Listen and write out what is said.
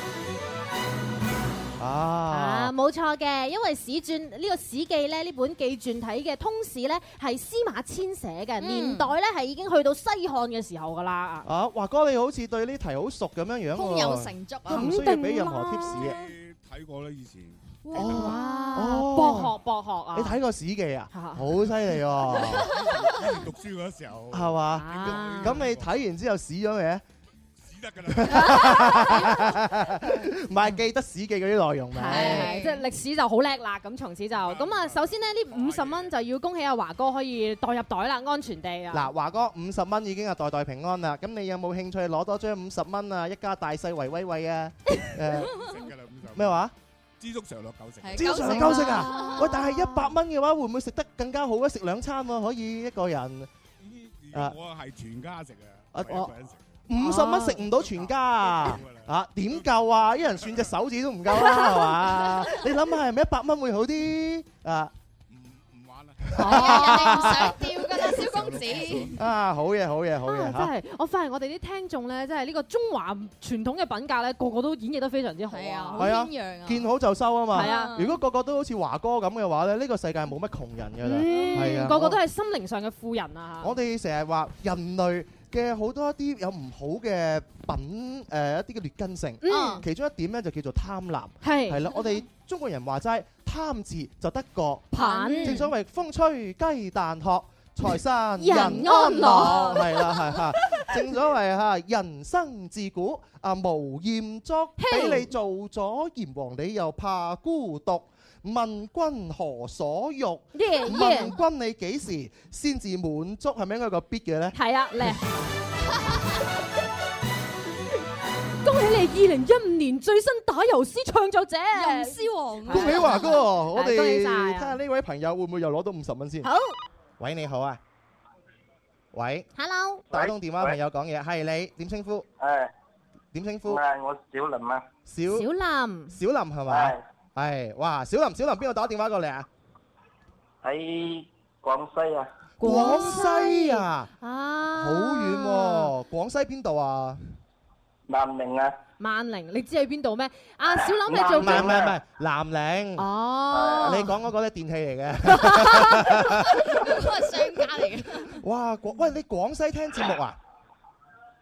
啊，啊，冇錯嘅，因為《史傳》呢個《史記》咧，呢本記傳體嘅通史咧，係司馬遷寫嘅，年代咧係已經去到西漢嘅時候噶啦。啊，華哥你好似對呢題好熟咁樣樣喎。胸有成竹啊都唔需要俾任何 tips 嘅。睇過啦，以前哇，博學博學哦啊！你睇過史記啊？好犀利喎，讀書嗰時候係啊嘛？咁你睇完之後屎咗未？啊唔係記得史記嗰啲內容咪？係，即係歷史就好叻啦，咁從此就咁啊！首先呢，呢五十蚊就要恭喜阿華哥可以袋入袋啦，安全地啊！嗱，華哥五十蚊已經係代代平安啦，咁你有冇興趣攞多張五十蚊啊？一家大細圍威喂啊！誒咩話？知足常樂九成，朝上夠食啊！喂，但係一百蚊嘅話，會唔會食得更加好啊？食兩餐喎，可以一個人。啊我係全家食啊，啊我一個人食。五十蚊食唔到全家啊！啊，點夠啊？一人算隻手指都唔夠啦，係嘛？你諗下係咪一百蚊會好啲啊？ 啊，好嘢，好嘢，好嘢真係嚇！，我發現我哋啲聽眾咧，真係呢個中華傳統嘅品格咧，個個都演繹得非常之好啊！見好就收啊嘛。係啊如果個個都好似華哥咁嘅話咧，呢個世界冇乜窮人㗎啦。係啊，嗯個個都係心靈上嘅富人啊！我哋成日話人類嘅好多一啲有唔好嘅品誒、一啲嘅劣根性，嗯其中一點咧就叫做貪婪，係係啦，我哋中國人話齋貪字就得個貧正所謂風吹雞蛋殼。財散人安樂係啦係嚇，正所謂嚇人生自古啊無厭足，嘿俾你做咗閻王，你又怕孤獨。問君何所欲？耶耶問君你幾時先至滿足？係咪應該有個 bit 嘅咧？係啊，嚟！恭喜你二零一五年最新打油詩唱作者吟詩王恭喜 華哥！我哋嗯恭喜晒睇下啊呢位朋友會唔會又攞到五十蚊先。好，喂你好啊，喂， Hello，打通電話朋友講嘢，係你點稱呼？Ờ. 誒，點稱呼？係我小林啊，小小林，小林係嘛？係，哇！小林，小林邊度打電話過嚟啊？喺廣西啊，廣西啊，啊，好遠喎！廣西邊度啊？南寧啊，萬寧，你知喺邊度咩？啊，小林你唔係做唔係唔係南寧。哦你 講嗰個咧電器嚟嘅。嗰個係商家嚟嘅。哇！廣喂，你廣西聽節目啊？